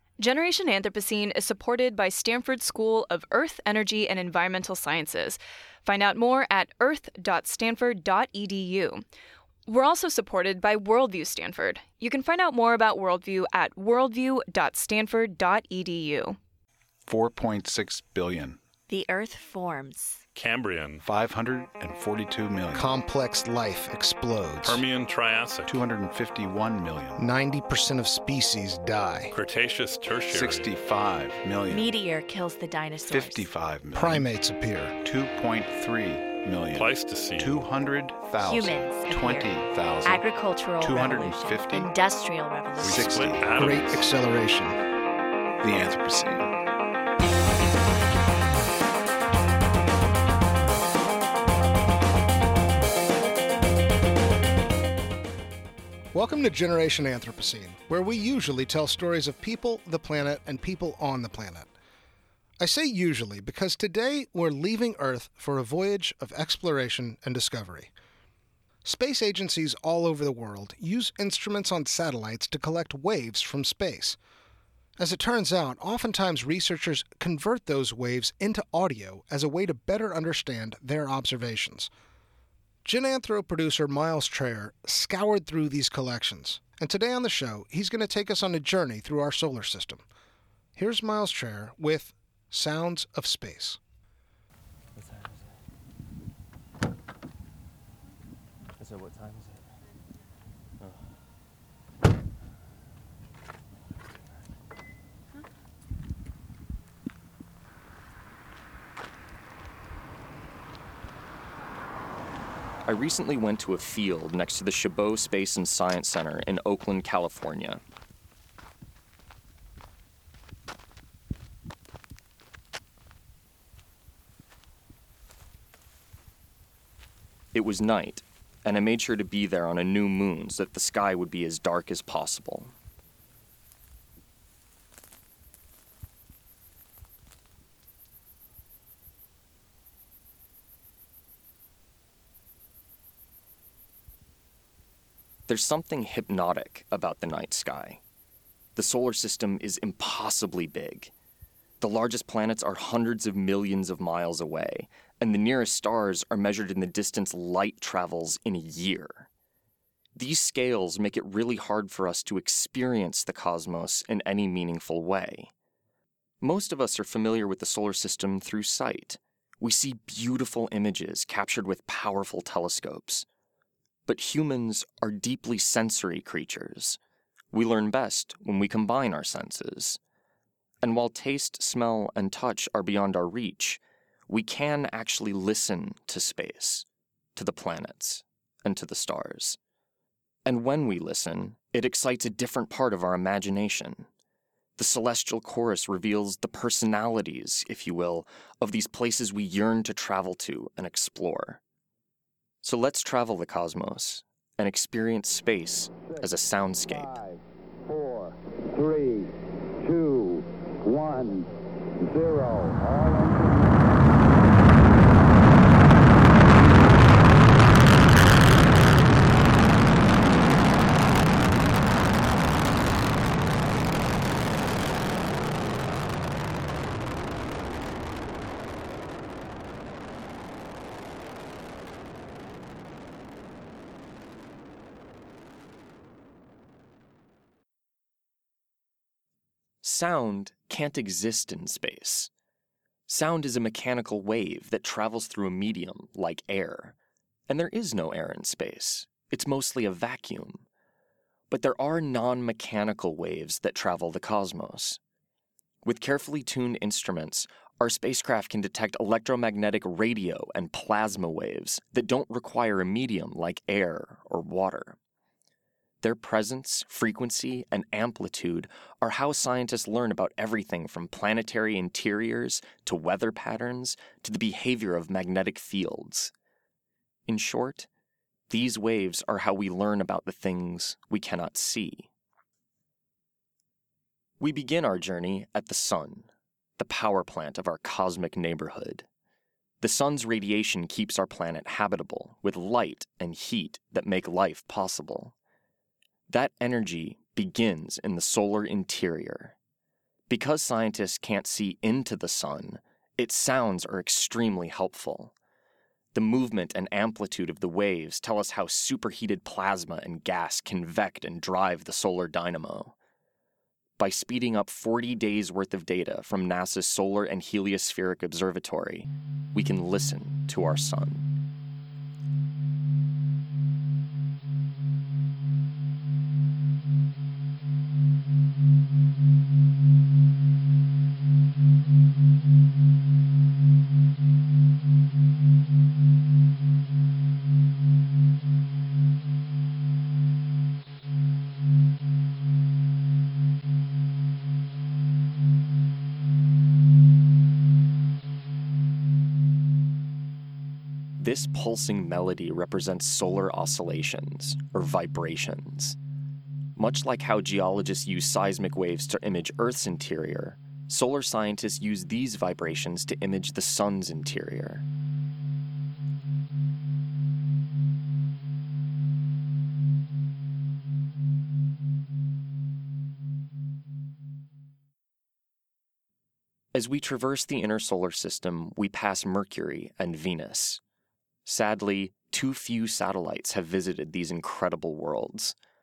Generation Anthropocene is supported by Stanford School of Earth, Energy, and Environmental Sciences. Find out more at earth.stanford.edu. We're also supported by Worldview Stanford. You can find out more about Worldview at worldview.stanford.edu. 4.6 billion. The Earth forms. Cambrian, 542 million. Complex life explodes. Permian Triassic, 251 million. 90% of species die. Cretaceous Tertiary, 65 million. Meteor kills the dinosaurs. 55 million. Primates appear. 2.3 million. Pleistocene, 200,000. Humans appear. 20,000. Agricultural 250. revolution. Industrial revolution. 60. Great acceleration. The Anthropocene. Welcome to Generation Anthropocene, where we usually tell stories of people, the planet, and people on the planet. I say usually because today we're leaving Earth for a voyage of exploration and discovery. Space agencies all over the world use instruments on satellites to collect waves from space. As it turns out, oftentimes researchers convert those waves into audio as a way to better understand their observations. Genanthro producer Miles Traer scoured through these collections, and today on the show, he's going to take us on a journey through our solar system. Here's Miles Traer with Sounds of Space. What time is it? Is it? What time I recently went to a field next to the Chabot Space and Science Center in Oakland, California. It was night, and I made sure to be there on a new moon so that the sky would be as dark as possible. There's something hypnotic about the night sky. The solar system is impossibly big. The largest planets are hundreds of millions of miles away, and the nearest stars are measured in the distance light travels in a year. These scales make it really hard for us to experience the cosmos in any meaningful way. Most of us are familiar with the solar system through sight. We see beautiful images captured with powerful telescopes. But humans are deeply sensory creatures. We learn best when we combine our senses. And while taste, smell, and touch are beyond our reach, we can actually listen to space, to the planets, and to the stars. And when we listen, it excites a different part of our imagination. The celestial chorus reveals the personalities, if you will, of these places we yearn to travel to and explore. So let's travel the cosmos and experience space as a soundscape. Five, four, three, two, one, zero. All engine Sound can't exist in space. Sound is a mechanical wave that travels through a medium like air. And there is no air in space, it's mostly a vacuum. But there are non mechanical waves that travel the cosmos. With carefully tuned instruments, our spacecraft can detect electromagnetic radio and plasma waves that don't require a medium like air or water. Their presence, frequency, and amplitude are how scientists learn about everything from planetary interiors to weather patterns to the behavior of magnetic fields. In short, these waves are how we learn about the things we cannot see. We begin our journey at the Sun, the power plant of our cosmic neighborhood. The Sun's radiation keeps our planet habitable with light and heat that make life possible. That energy begins in the solar interior. Because scientists can't see into the sun, its sounds are extremely helpful. The movement and amplitude of the waves tell us how superheated plasma and gas convect and drive the solar dynamo. By speeding up 40 days worth of data from NASA's Solar and Heliospheric Observatory, we can listen to our sun. This pulsing melody represents solar oscillations, or vibrations. Much like how geologists use seismic waves to image Earth's interior, solar scientists use these vibrations to image the Sun's interior. As we traverse the inner solar system, we pass Mercury and Venus. Sadly, too few satellites have visited these incredible worlds.